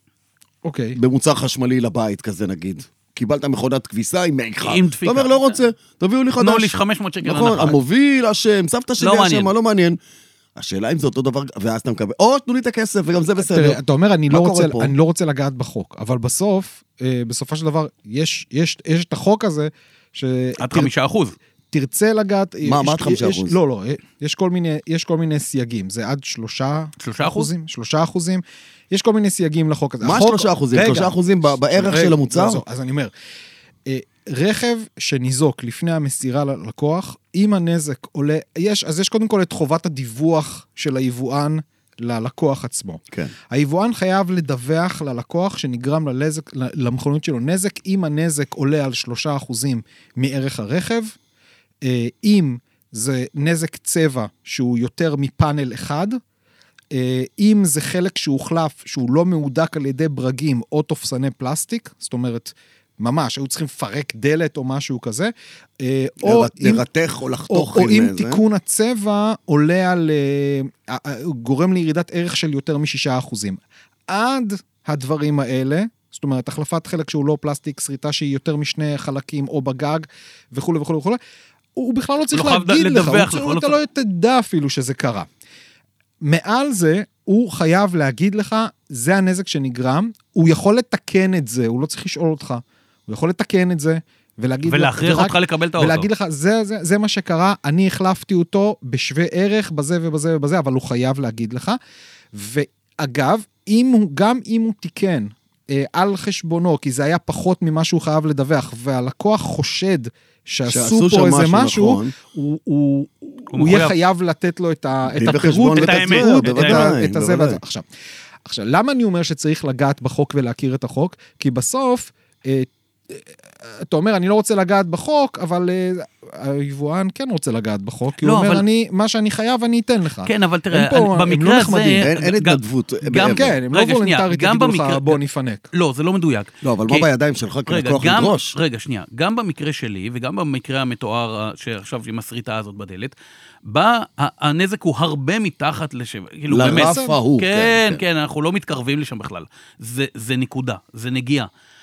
אוקיי. במוצר חשמלי לבית כזה נגיד. קיבלת מכונת כביסה עם מעיכה. עם דפיקה. כן. אתה אומר, לא רוצה, תביאו לי חדש. תנו לי 500 שקל נכון, הנחה. המוביל אשם, סבתא שלי לא מעניין. אשם, לא מעניין. השאלה אם זה אותו דבר, ואז אתה מקבל, או תנו לי את הכסף, וגם זה בסדר. תראה, אתה אומר, אני מה לא, קורה רוצה, פה?" אני לא רוצה לגעת בחוק, אבל בסוף, אה, בסופו של דבר, יש, יש, יש את החוק הזה, עד שתרצה חמישה אחוז. לגעת... מה, יש- מה עד יש- חמישה יש- אחוז? לא, לא, יש כל, מיני, יש כל מיני סייגים, זה עד שלושה... שלושה אחוז? אחוזים? שלושה אחוזים. יש כל מיני סייגים לחוק הזה. מה החוק- שלושה אחוזים? רגע. שלושה אחוזים ב- בערך רגע, של המוצר? לא, זו- אז אני אומר, אה, רכב שניזוק לפני המסירה ללקוח, אם הנזק עולה, יש, אז יש קודם כל את חובת הדיווח של היבואן ללקוח עצמו. כן. היבואן חייב לדווח ללקוח שנגרם לנזק, למכונית שלו נזק, אם הנזק עולה על שלושה אחוזים מערך הרכב, אה, אם זה נזק צבע שהוא יותר מפאנל אחד, אה, אם זה חלק שהוחלף, שהוא לא מהודק על ידי ברגים או תופסני פלסטיק, זאת אומרת, ממש, היו צריכים לפרק דלת או משהו כזה, אה, או אם... לרתך או או, לחתוך. או אם זה. תיקון הצבע עולה על... אה, אה, אה, גורם לירידת ערך של יותר מ-6%. עד הדברים האלה, זאת אומרת, החלפת חלק שהוא לא פלסטיק, שריטה שהיא יותר משני חלקים או בגג וכולי וכולי וכולי, הוא הוא בכלל לא צריך לא חייב להגיד ד- לך, הוא לדווח צריך- לך, הוא לא אתה לא תדע אפילו שזה קרה. מעל זה, הוא חייב להגיד לך, זה הנזק שנגרם, הוא יכול לתקן את זה, הוא לא צריך לשאול אותך. הוא יכול לתקן את זה, ולהגיד... ולהכריח ורק- אותך לקבל את האוטו. כאילו, ולהגיד לך, זה, זה, זה מה שקרה, אני החלפתי אותו בשווה ערך בזה ובזה ובזה, אבל הוא חייב להגיד לך. ואגב, אם הוא, גם אם הוא תיקן אה, על חשבונו, כי זה היה פחות ממה שהוא חייב לדווח, והלקוח חושד שעשו שעשו שם פה איזה משהו, משהו, נכון. הוא, הוא, הוא מחויב. יהיה חייב לתת לו את, ה, דין את וחשבון הפירוט, ואת את האמת, הפירוט, בוודאי, את ה- את הזה בוודאי. והזה. עכשיו, עכשיו, למה אני אומר שצריך לגעת בחוק ולהכיר את החוק? כי בסוף, אה, אה, אתה אומר, אני לא רוצה לגעת בחוק, אבל אה, היבואן כן רוצה לגעת בחוק, כי לא, הוא אומר, אבל- אני, מה שאני חייב אני אתן לך. כן, אבל אין תראה, פה- אני- הם במקרה לא הזה... נחמדים. אין אין גם- התנדבות. גם מעבר. כן, הם לא רגע, שנייה, וולונטרית גם יגידו לך, במקרה- בוא נפנק. לא, זה לא מדויק. לא, אבל מה כי- בידיים שלך רגע, כלקוח גם, לדרוש? רגע, שנייה. גם במקרה שלי, וגם במקרה המתואר אה, שעכשיו עם הסריטה הזאת בדלת, בא, ה- הנזק הוא הרבה מתחת לשבע. כאילו, לרף באמת. ההוא, כן, כן, כן. כן, אנחנו לא מתקרבים לשם בכלל. זה, זה נקודה, זה נגיעה.